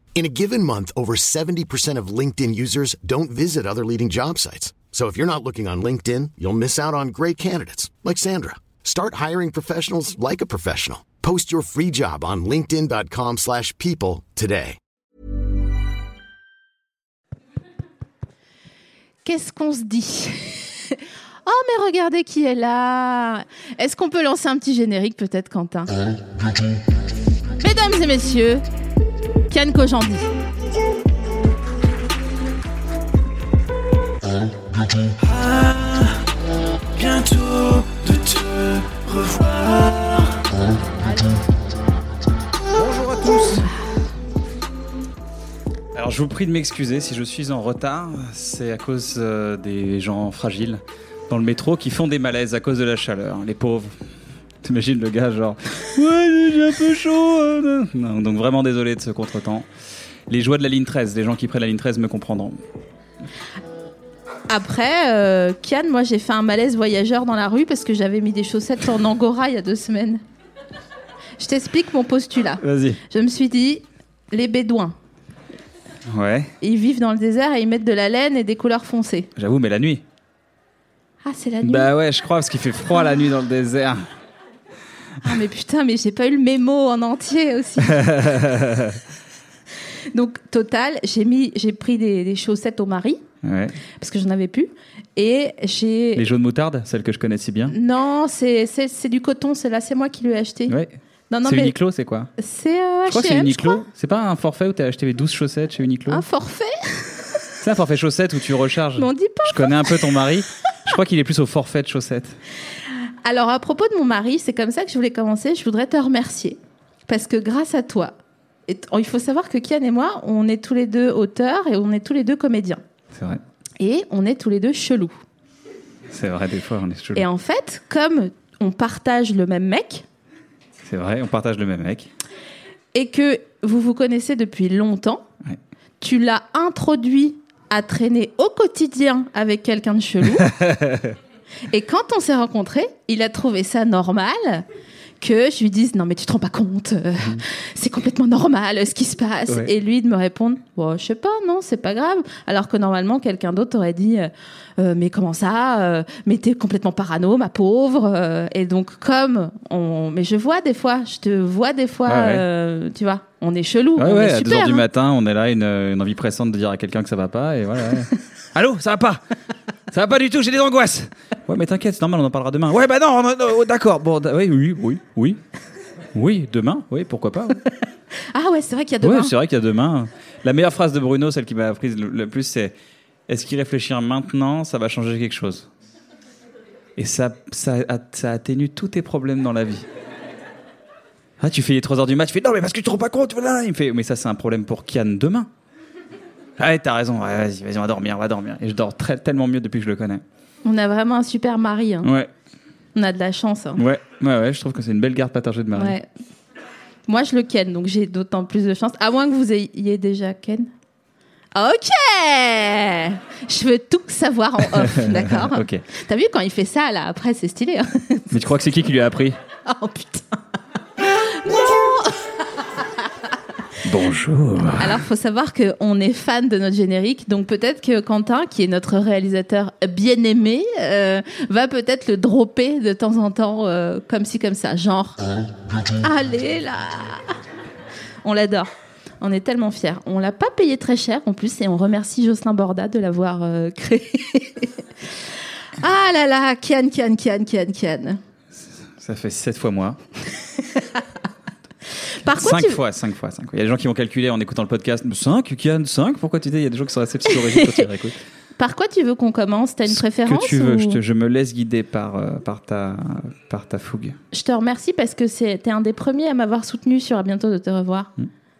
In a given month, over 70% of LinkedIn users don't visit other leading job sites. So if you're not looking on LinkedIn, you'll miss out on great candidates like Sandra. Start hiring professionals like a professional. Post your free job on linkedin.com/people slash people today. Qu'est-ce qu'on se dit Oh, mais regardez qui est là Est-ce qu'on peut lancer un petit générique, peut-être, Quentin Mesdames et messieurs, Kian Kojandi. bientôt de te revoir. Bonjour à tous. Alors je vous prie de m'excuser si je suis en retard, c'est à cause euh, des gens fragiles dans le métro qui font des malaises à cause de la chaleur, les pauvres. T'imagines le gars genre Ouais j'ai un peu chaud euh, non. Non, Donc vraiment désolé de ce contretemps. Les joies de la ligne 13, les gens qui prennent la ligne 13 me comprendront. Après, euh, Kian, moi, j'ai fait un malaise voyageur dans la rue parce que j'avais mis des chaussettes en Angora il y a deux semaines. Je t'explique mon postulat. Vas-y. Je me suis dit, les Bédouins, Ouais, ils vivent dans le désert et ils mettent de la laine et des couleurs foncées. j'avoue mais la nuit. Ah, c'est la nuit. Bah ouais je crois parce qu'il fait froid la nuit dans le désert. Ah mais putain, mais j'ai pas eu le mémo en entier aussi. Donc total, j'ai mis, j'ai pris des, des chaussettes au mari Ouais. parce que j'en avais plus et j'ai Les jaunes moutardes, celles que je connais si bien. non, c'est c'est- c'est du coton, c'est là, c'est moi qui l'ai acheté. Ouais. Non non c'est mais Uniqlo c'est quoi c'est euh, Je crois que c'est H&M, je crois. Uniqlo. C'est pas un forfait où t'as acheté les 12 chaussettes chez Uniqlo Un forfait, C'est un forfait chaussettes où tu recharges. mais on dit pas. Je connais un peu ton mari. Je crois qu'il est plus au forfait de chaussettes. Alors à propos de mon mari, c'est comme ça que je voulais commencer. Je voudrais te remercier parce que grâce à toi, et t- il faut savoir que Kian et moi, on est tous les deux auteurs et on est tous les deux comédiens C'est vrai. et on est tous les deux chelous. C'est vrai, des fois, on est chelou. Et en fait, comme on partage le même mec C'est vrai, on partage le même mec. et que vous vous connaissez depuis longtemps, Ouais. tu l'as introduit à traîner au quotidien avec quelqu'un de chelou. et quand on s'est rencontrés, il a trouvé ça normal que je lui dise non mais tu te rends pas compte euh, c'est complètement normal euh, ce qui se passe Mm. Ouais. et lui de me répondre bon je sais pas non c'est pas grave alors que normalement quelqu'un d'autre aurait dit euh, Euh, mais comment ça euh, mais t'es complètement parano ma pauvre euh. et donc comme on mais je vois des fois je te vois des fois Ouais, ouais. euh, tu vois on est chelou Ouais, on ouais, est à 2h super du hein. matin, on est là, une, une envie pressante de dire à quelqu'un que ça va pas, et voilà. ouais. Allô, ça va pas Ça va pas du tout, j'ai des angoisses Ouais, mais t'inquiète, c'est normal, on en parlera demain. Ouais, bah non, on en- oh, d'accord, bon, d- oui, oui, oui, oui. Oui, demain, oui, pourquoi pas. ouais. ah ouais c'est vrai qu'il y a Ouais, demain c'est vrai qu'il y a demain. La meilleure phrase de Bruno, celle qui m'a apprise le, le plus, c'est Est-ce qu'il réfléchir maintenant, ça va changer quelque chose Et ça, ça, a- ça atténue tous tes problèmes dans la vie. Ah, tu fais les 3 heures du match, tu fais Non, mais parce que tu te rends pas compte, voilà. Il me fait Mais ça, c'est un problème pour Kian demain. Ah, ouais, t'as raison, ouais, vas-y, vas-y, on va dormir, on va dormir. Et je dors très- tellement mieux depuis que je le connais. on a vraiment un super mari hein. Ouais, on a de la chance hein. ouais, ouais, ouais, je trouve que c'est une belle garde partagée de Marie. Ouais. Moi, je le ken, donc j'ai d'autant plus de chance. À moins que vous ayez déjà ken. Ok Je veux tout savoir en off, d'accord Ok. T'as vu, quand il fait ça, là, après, c'est stylé. hein Mais tu crois que c'est qui qui lui a appris oh putain Bonjour. Alors, faut savoir qu'on est fan de notre générique, donc peut-être que Quentin, qui est notre réalisateur bien-aimé, euh, va peut-être le dropper de temps en temps, euh, comme ci, comme ça, genre... Allez, là On l'adore. On est tellement fiers. On l'a pas payé très cher en plus et on remercie Jocelyn Borda de l'avoir euh, créé. ah là là, Kian, Kian, Kian, Kian, Kian. Ça fait 7 fois moi. Par contre, 5 tu- fois, 5 fois, 5 fois. Il y a des gens qui vont calculer en écoutant le podcast. 5, Kian, 5 Pourquoi tu dis Il y a des gens qui sont assez psychologiques quand ils réécoutent. par quoi tu veux qu'on commence T'as une préférence que tu veux, ou- je, te- je me laisse guider par, euh, par, ta, par ta fougue. Je te remercie parce que c'est- t'es un des premiers à m'avoir soutenu sur À bientôt de te Mm. revoir.